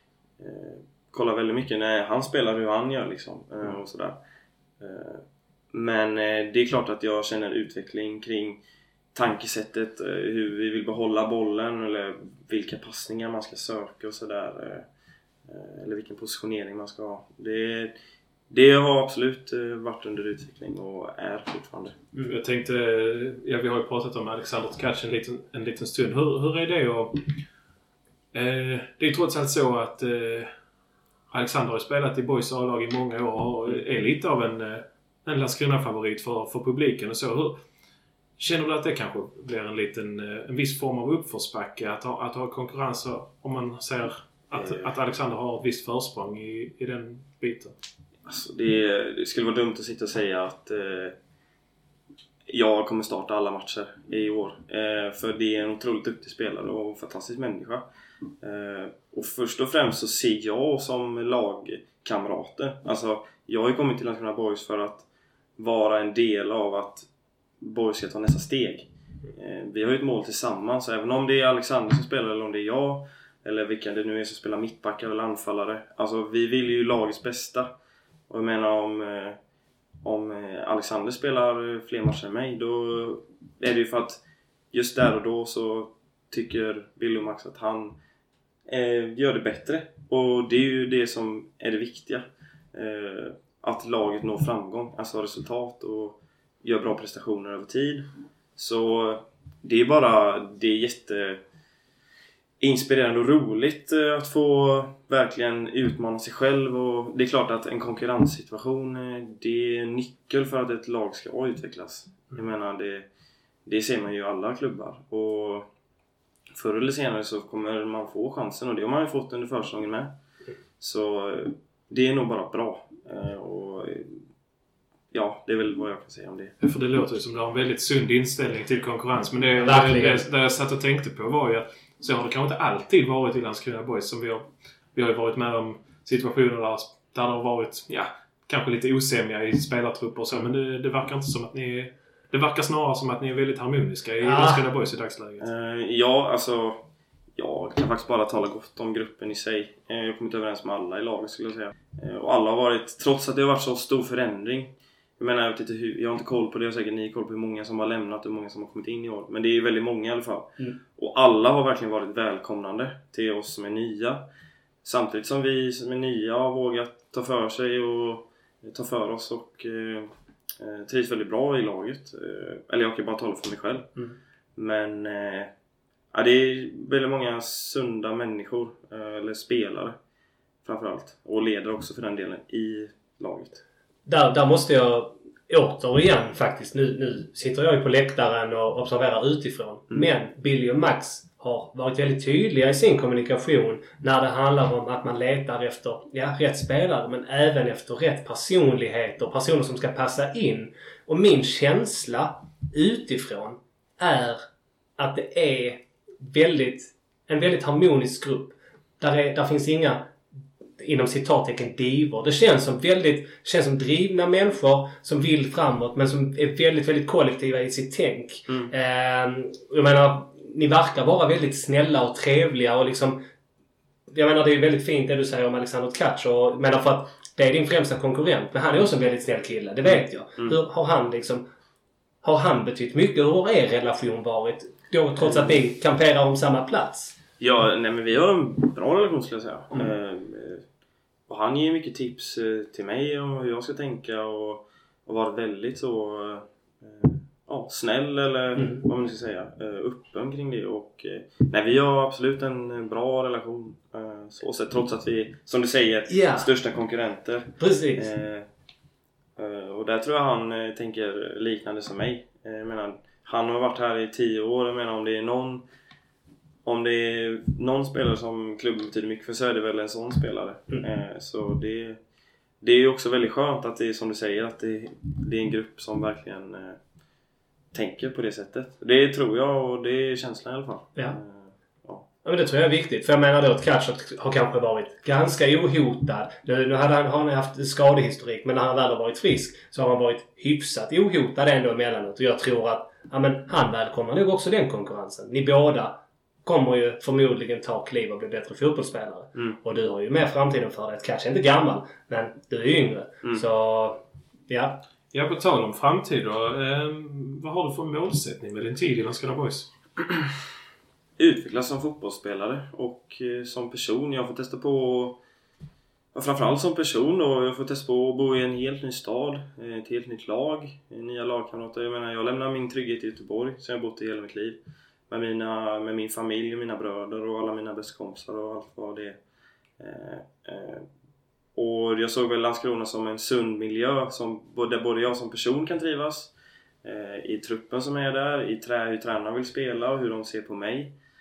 kollar väldigt mycket när han spelar hur han gör liksom. Eh, och sådär. Men eh, det är klart att jag känner en utveckling kring tankesättet, eh, hur vi vill behålla bollen eller vilka passningar man ska söka och sådär. Eh, eller vilken positionering man ska ha. Det, det har absolut varit under utveckling och är fortfarande. Mm, jag tänkte, ja vi har ju pratat om Alexander Tkac en liten, en liten stund. Hur, hur är det att... Eh, det är ju trots allt så att eh, Alexander har spelat i BoIS A-lag i många år och är lite av en, eh, en Landskrona-favorit för, för publiken och så. Hur, känner du att det kanske blir en liten, eh, en viss form av uppförsbacke att ha, att ha konkurrens om man ser att, Eh. att Alexander har ett visst försprång i, i den biten? Alltså det, det skulle vara dumt att sitta och säga att eh, jag kommer starta alla matcher i år. Eh, för det är en otroligt duktig spelare och en fantastisk människa. Eh, och först och främst så ser jag som lagkamrater. Alltså, jag har ju kommit till Landskrona Boys för att vara en del av att Borg ska ta nästa steg. Eh, vi har ju ett mål tillsammans, även om det är Alexander som spelar eller om det är jag eller vilka det nu är som spelar mittbackar eller anfallare. Alltså vi vill ju lagets bästa. Och jag menar om, eh, om eh, Alexander spelar fler matcher än mig då är det ju för att just där och då så tycker Billy och Max att han eh, gör det bättre. Och det är ju det som är det viktiga. Eh, att laget når framgång, alltså resultat och gör bra prestationer över tid. Så det är bara, det är jätte inspirerande och roligt eh, att få verkligen utmana sig själv och det är klart att en konkurrenssituation eh, det är nyckel för att ett lag ska utvecklas. Jag menar det, det ser man ju i alla klubbar och förr eller senare så kommer man få chansen och det har man ju fått under försäsongen med. Så eh, det är nog bara bra. Eh, Och ja, det är väl vad jag kan säga om det. För det låter ju som du har en väldigt sund inställning till konkurrens. Men det, det, det, det jag satt och tänkte på var ju att så har det kanske inte alltid varit i Landskrona Boys. Som vi, har, vi har ju varit med om situationer där, där det har varit, ja, kanske lite osämja i spelartrupper och så. Men det, det verkar inte som att ni är, Det verkar snarare som att ni är väldigt harmoniska i Ja. Landskrona Boys i dagsläget. Eh, ja, alltså jag kan faktiskt bara tala gott om gruppen i sig. Eh, jag har kommit överens med alla i laget skulle jag säga. Eh, och alla har varit, trots att det har varit så stor förändring. Jag menar, jag vet inte hur, jag har inte koll på det, jag har säkert ni koll på hur många som har lämnat och hur många som har kommit in i år. Men det är väldigt många i alla fall. Mm. Och alla har verkligen varit välkomnande till oss som är nya. Samtidigt som vi som är nya har vågat ta för sig och ta för oss och eh, eh, trivs väldigt bra i laget. Eh, eller jag kan bara tala för mig själv. Mm. Men eh, ja, det är väldigt många sunda människor, eh, eller spelare framförallt. Och ledare också för den delen, i laget. Där, där måste jag återigen faktiskt. Nu, nu sitter jag ju på läktaren och observerar utifrån. Mm. Men Billy och Max har varit väldigt tydliga i sin kommunikation när det handlar om att man letar efter ja, rätt spelare men även efter rätt personligheter. Personer som ska passa in. Och min känsla utifrån är att det är väldigt, en väldigt harmonisk grupp. Där, är, där finns inga inom citattecken divor. Det känns som väldigt, känns som drivna människor som vill framåt men som är väldigt, väldigt kollektiva i sitt tänk. Mm. Eh, jag menar, ni verkar vara väldigt snälla och trevliga och liksom... Jag menar det är väldigt fint det du säger om Alexander Tkach och menar för att det är din främsta konkurrent. Men han är också en väldigt snäll kille, det vet jag. Mm. Hur har han liksom... Har han betytt mycket? Hur har er relation varit? Då, trots att ni kamperar om samma plats? Ja, nej men vi har en bra relation skulle jag säga. Mm. Eh, och han ger mycket tips eh, till mig om hur jag ska tänka och, och varit väldigt så eh, ja, snäll eller Mm. vad man ska säga. Öppen kring det och nej vi har absolut en bra relation. Så sett, trots att vi, som du säger, Ja. största konkurrenter. Precis. Och där tror jag han tänker liknande som mig. Jag menar, han har varit här i tio år. Jag menar om det är någon om det är någon spelare som klubben betyder mycket för så är det väl en sån spelare. Mm. Eh, så det, det är ju också väldigt skönt att det är som du säger att det, det är en grupp som verkligen eh, tänker på det sättet. Det tror jag och det är känslan i alla fall. Ja. Eh, ja. Ja, men det tror jag är viktigt. För jag menar då att Kratch har kanske varit ganska ohotad. Nu, nu hade han, har han haft skadehistorik men när han väl har varit frisk så har han varit hyfsat ohotad ändå emellanåt. Och jag tror att ja, men han välkomnar nog också den konkurrensen. Ni båda kommer ju förmodligen ta kliv och bli bättre fotbollsspelare. Mm. Och du har ju mer framtiden för dig. Är inte gammal men du är yngre. Mm. Så ja. Ja, på tal om framtid då. Eh, vad har du för målsättning med din tid i Landskrona Boys? utvecklas som fotbollsspelare och eh, som person. Jag får testa på ja, framförallt som person då. Jag får testa på att bo i en helt ny stad, eh, ett helt nytt lag, eh, nya lagkamrater. Jag menar, jag lämnar min trygghet i Göteborg som jag bott i hela mitt liv. Med, mina, med min familj, mina bröder och alla mina bästa kompisar och allt vad det är. Eh, och jag såg väl Landskrona som en sund miljö som både, där både jag som person kan trivas i truppen som är där, i trä, hur tränarna vill spela och hur de ser på mig.